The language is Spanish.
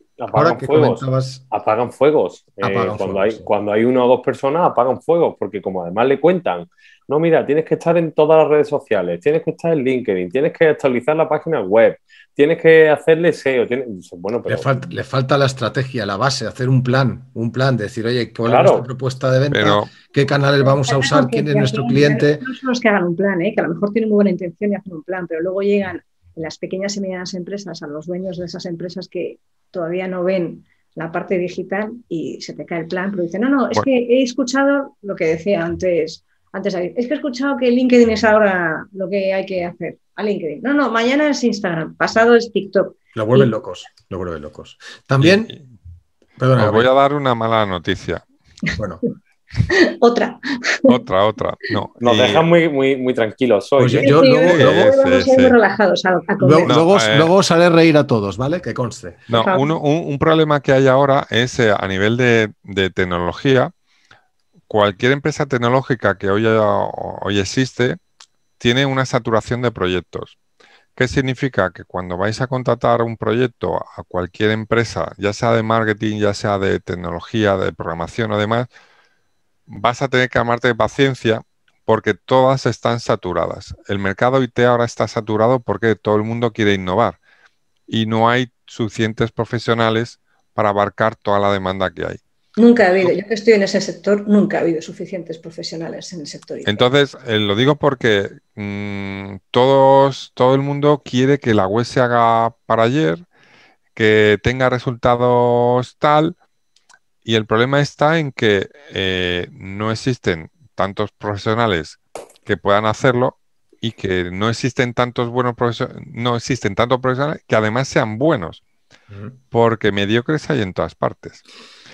Apagan fuegos. Apagan fuegos. Eh, cuando, hay, cuando hay una o dos personas, apagan fuegos, porque como además le cuentan, no, mira, tienes que estar en todas las redes sociales, tienes que estar en LinkedIn, tienes que actualizar la página web, tienes que hacerle SEO. Bueno, pero... le, falta, la estrategia, la base, hacer un plan, un plan, decir, oye, ¿cuál es nuestra propuesta de venta? ¿Qué canales vamos a usar? ¿Quién es nuestro cliente? No son los que hagan un plan, ¿eh? que a lo mejor tienen muy buena intención y hacen un plan, pero luego llegan en las pequeñas y medianas empresas, a los dueños de esas empresas que todavía no ven la parte digital y se te cae el plan, pero dicen, no, no, es que he escuchado lo que decía antes, antes es que he escuchado que LinkedIn es ahora lo que hay que hacer, a LinkedIn. No, no, mañana es Instagram, pasado es TikTok. Lo vuelven locos, lo vuelven locos. También, perdona, os voy a dar una mala noticia. Bueno, otra. Otra, otra. No. Nos dejan muy, muy, muy tranquilos hoy. luego, luego, os haré reír a todos, ¿vale? Que conste. No, un, problema que hay ahora es eh, a nivel de, tecnología. Cualquier empresa tecnológica que hoy, hoy existe tiene una saturación de proyectos. ¿Qué significa? Que cuando vais a contratar un proyecto a cualquier empresa, ya sea de marketing, ya sea de tecnología, de programación o demás, vas a tener que amarte de paciencia porque todas están saturadas. El mercado IT ahora está saturado porque todo el mundo quiere innovar y no hay suficientes profesionales para abarcar toda la demanda que hay. Nunca ha habido, yo que estoy en ese sector, nunca ha habido suficientes profesionales en el sector. IT. Entonces, eh, lo digo porque mm, todos, todo el mundo quiere que la web se haga para ayer, que tenga resultados tal, y el problema está en que eh, no existen tantos profesionales que puedan hacerlo y que no existen tantos buenos profesionales, no existen tantos profesionales que además sean buenos, porque mediocres hay en todas partes.